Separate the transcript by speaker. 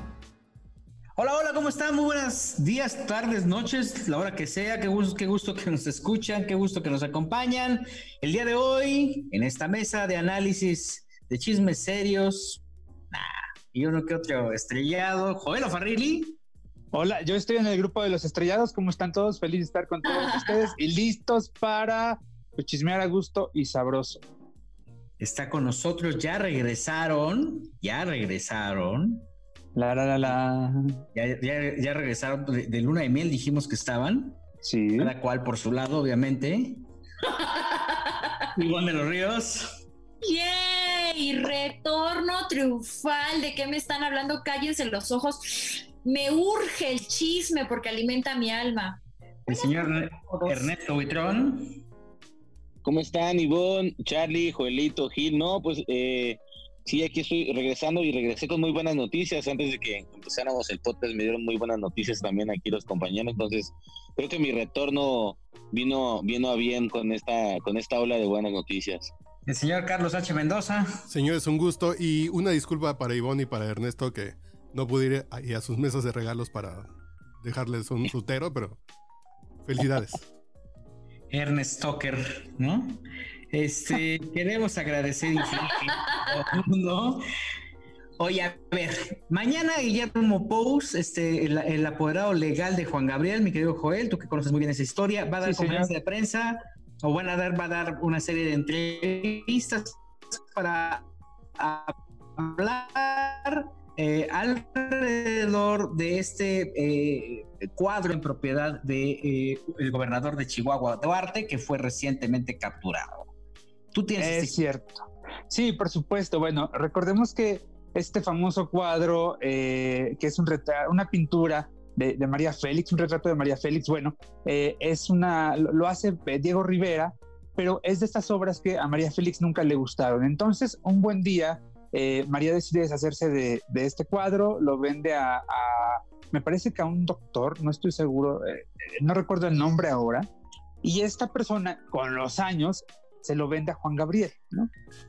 Speaker 1: Hola, hola, ¿cómo están? Muy buenos días, tardes, noches, la hora que sea. Qué gusto, qué gusto que nos escuchan, qué gusto que nos acompañan. El día de hoy, en esta mesa de análisis de chismes serios, nah, y uno que otro estrellado. Joel Farrilli.
Speaker 2: Hola, yo estoy en el grupo de los estrellados. ¿Cómo están todos? Feliz de estar con todos ustedes y listos para chismear a gusto y sabroso.
Speaker 1: Está con nosotros, ya regresaron, ya regresaron
Speaker 2: la, la, la, la.
Speaker 1: Ya, ya, ya regresaron de, luna de miel, dijimos que estaban.
Speaker 2: Sí.
Speaker 1: Cada cual por su lado, obviamente. Ivonne de los Ríos.
Speaker 3: ¡Yay! Retorno triunfal. ¿De qué me están hablando? Cállense los ojos. Me urge el chisme porque alimenta mi alma.
Speaker 1: El señor Ernesto Buitrón.
Speaker 4: ¿Cómo están, Ivonne, Charlie, Joelito, Gil? No, pues eh, Sí, aquí estoy regresando y regresé con muy buenas noticias. Antes de que empezáramos el podcast me dieron muy buenas noticias también aquí los compañeros. Entonces, creo que mi retorno vino, vino a bien con esta, con esta ola de buenas noticias.
Speaker 1: El señor Carlos H. Mendoza.
Speaker 5: Señores, un gusto y una disculpa para Ivonne y para Ernesto que no pude ir a, a sus mesas de regalos para dejarles un frutero, pero felicidades.
Speaker 1: Ernest Stoker, ¿no? Este, queremos agradecer mundo. Oye, a ver, mañana Guillermo Pous, este, el, apoderado legal de Juan Gabriel, mi querido Joel, tú que conoces muy bien esa historia, va a dar conferencia de prensa o van a dar, va a dar una serie de entrevistas para hablar eh, alrededor de este eh, cuadro en propiedad del de, eh, gobernador de Chihuahua, Duarte, que fue recientemente capturado.
Speaker 2: Tú tienes. Es este cierto. Sí, por supuesto. Bueno, recordemos que este famoso cuadro, que es un una pintura de, María Félix, un retrato de María Félix, bueno, es una, lo hace Diego Rivera, pero es de estas obras que a María Félix nunca le gustaron. Entonces, un buen día, eh, María decide deshacerse de, este cuadro, lo vende a, me parece que a un doctor, no estoy seguro, eh, eh, no recuerdo el nombre ahora, y esta persona con los años se lo vende a Juan Gabriel, ¿no?